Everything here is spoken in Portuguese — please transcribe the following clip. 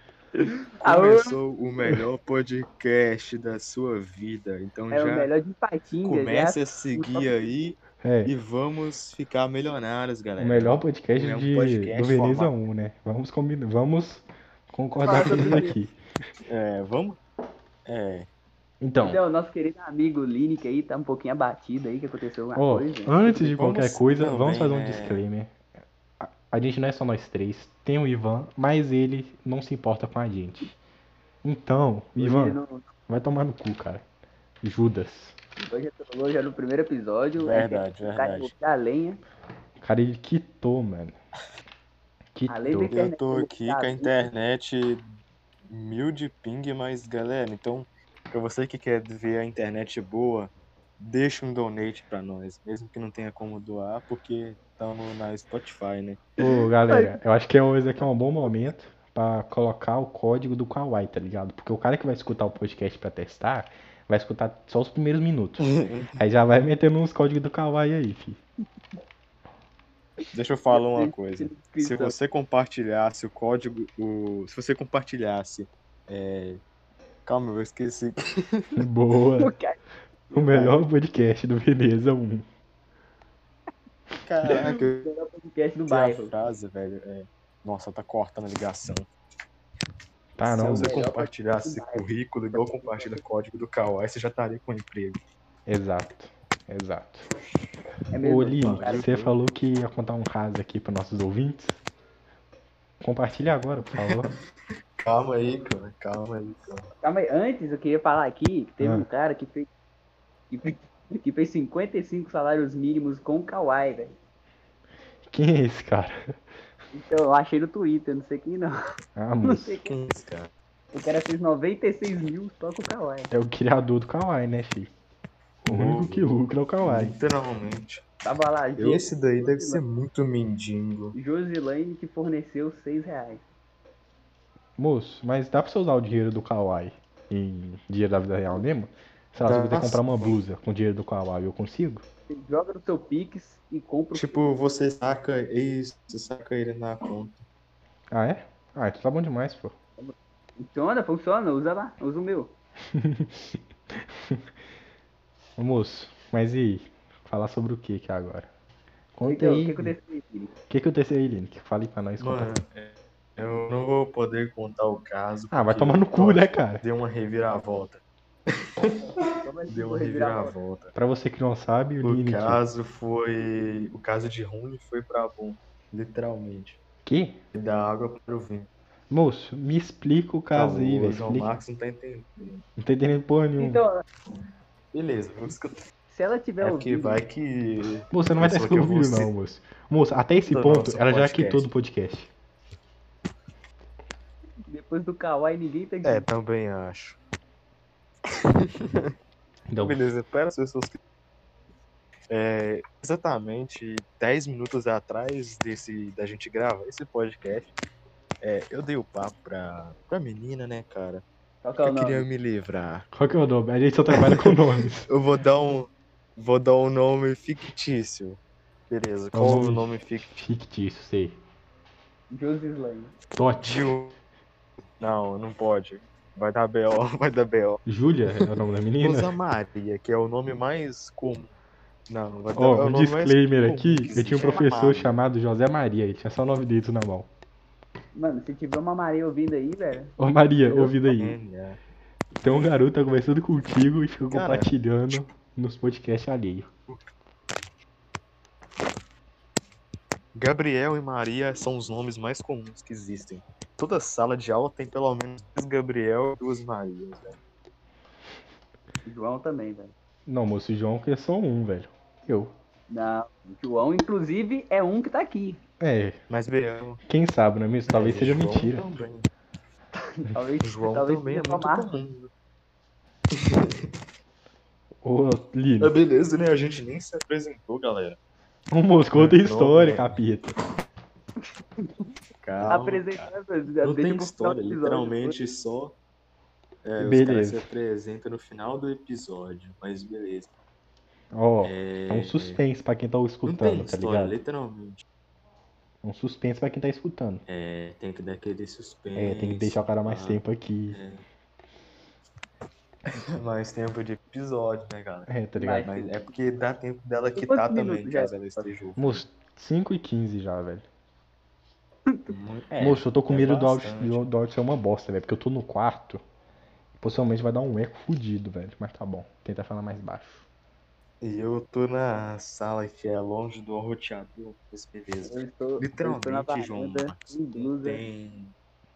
Aô, Começou o melhor podcast da sua vida. Então é o já melhor de Patinga. começa já. tá a seguir aí aí. e vamos ficar milionários, É, galera. o melhor podcast, É um de, podcast do Veneza formal. 1, né? Vamos combinar, vamos concordar com Fala isso sobre aqui. É, vamos. É, Então, Então, nosso querido amigo Linick aí tá um pouquinho abatido aí, que aconteceu alguma ó, coisa. antes de Vamos qualquer coisa, também, vamos fazer um né? disclaimer. A, a gente não é só nós três, tem o Ivan, mas ele não se importa com a gente. Então, Ele Ivan, não- vai tomar no cu, cara. Judas. Hoje já falou já no primeiro episódio. verdade, O cara verdade. que a lenha. Cara, ele quitou, mano. Além Quitou. de- Eu tô aqui com a internet mil de ping, mas galera, então, pra você que quer ver a internet boa, deixa um donate pra nós, mesmo que não tenha como doar, porque estamos na Spotify, né? Ô, galera, eu acho que hoje aqui é um bom momento pra colocar o código do Kawaii, tá ligado? Porque o cara que vai escutar o podcast pra testar, vai escutar só os primeiros minutos. né? Aí já vai metendo uns códigos do Kawaii aí, fi. Deixa eu falar uma coisa. Se Então, você compartilhasse o código, o... se você compartilhasse, é... calma, eu esqueci. Boa. o cara- O melhor podcast do Veneza 1. Caraca, eu o melhor podcast do esqueci a bairro. frase, velho. é. Nossa, tá cortando a ligação. Tá, não. Se você velho. compartilhasse currículo igual compartilha código do Kawaii, você já estaria com um emprego. Exato. Exato. É mesmo. Ô, Lino, cara. você falou que ia contar um caso aqui pros nossos ouvintes. Compartilha agora, por favor. Calma aí, cara. Calma aí, cara. Calma aí, antes eu queria falar aqui que teve Ah. um cara que fez, que fez, que fez 55 salários mínimos com o Kawaii, velho. Quem é esse cara? Então eu achei no Twitter, não sei quem não. Ah, Não moço. sei quem. isso, cara? O cara fez 96 mil só com o Kawaii. É o criador do Kawaii, né, fi? O único que lucra é o Kawaii. Literalmente. Tava lá, Jo- Esse daí deve ser muito mendigo. Josilane que forneceu 6 reais. Moço, mas dá pra você usar o dinheiro do Kawaii em dinheiro da vida real mesmo? Sei lá, se eu quiser Dá. comprar uma blusa com dinheiro do Kawaii, eu consigo? Você joga no seu Pix e compra o Tipo, você saca isso, você saca ele na conta. Ah, é? Ah, então tá bom demais, pô. Funciona, funciona, usa lá, usa o meu. Ô, Moço, mas e aí? Falar sobre o que que é agora? Conta Então, o aí. que aconteceu aí, Vini? O que aconteceu aí, Lino? Que Fala aí pra nós. conta Mano, pra nós. é, eu não vou poder contar o caso. Ah, vai porque, tomar no cu, ó, né, cara? Deu uma reviravolta. Só mais Deu um uma reviravolta. reviravolta. Pra você que não sabe, o O Lino. caso foi. O caso de ruim foi pra bom. Literalmente. Que? Da água para o vinho. Moço, me explica o caso aí, Calma, velho. o João Tá Explica. Marcos não tá entendendo. Não tô entendendo porra nenhuma. Então, Beleza, vamos escutar. se ela tiver É porque ouvido, vai que. Moça, você não vai estar Pessoa que escutando eu o vou vídeo, ser- não, moço. Moça, até esse Não, ponto, não, ela já podcast. quitou do podcast. depois do Kawaii ninguém tá É, também acho. Então, Beleza, para as pessoas que. É, exatamente 10 minutos atrás desse, da gente gravar esse podcast, é, eu dei o papo pra, pra menina, né, cara? Qual que é o Eu nome? queria me livrar. qual que é o nome? A gente só trabalha com nomes. Eu vou dar um. Vou dar um nome fictício. Beleza, qual o nome fictício? Fictício, sei. Josilane. Totti. Não, não pode. Vai dar B.O., vai dar B.O. Júlia é o nome da menina? Rosa Maria, que é o nome mais comum. Não, vai ter é Ó, o um nome mais disclaimer comum aqui, que eu tinha um existe, é professor Maria. chamado José Maria, ele tinha só nove dedos na mão. Mano, se tiver uma Maria ouvindo aí, velho, Ô Maria, Eu- ouvindo aí. É, é. Tem um garoto tá conversando contigo e fica Cara. compartilhando nos podcasts alheio. Gabriel e Maria são os nomes mais comuns que existem. Toda sala de aula tem pelo menos dois Gabriel e duas Marias. né? velho. João também, velho. Não, moço, o João que é só um, velho. Eu. Não, João, inclusive, é um que tá aqui. É, Mas Gabriel. quem sabe, não é mesmo? Talvez é, seja João mentira. Também. Talvez, João talvez também é seja muito uma marca. comum. Ô, Lino. É beleza, né? A gente nem se apresentou, galera. É, Ô, moço, conta a Não, história, não. capeta. Calma. cara. Apresentando. Não deixa tem pro final história, do episódio. literalmente só. É, os caras Beleza. se apresentam no final do episódio, mas beleza. Ó, É, é um suspense pra quem tá não tem escutando, tá história, né? ligado? literalmente. É um suspense pra quem tá escutando. É, tem que dar aquele suspense. É, tem que deixar o cara mais pá. tempo aqui. Mais tempo de episódio, né, cara? É, tá ligado? Mas é porque dá tempo dela Quantos quitar também, minutos já? caso ela esteja ouvindo. Moço, 5 e 15 já, velho. É, Moço, eu tô com é medo do áudio, bastante. do- do áudio ser uma bosta, velho. Porque eu tô no quarto. Possivelmente vai dar um eco fudido, velho. Mas tá bom. Tentar falar mais baixo. E eu tô na sala que é longe do roteador, mas beleza. Eu estou, eu estou na Literalmente, João varanda, Marcos, em blusa, Tem.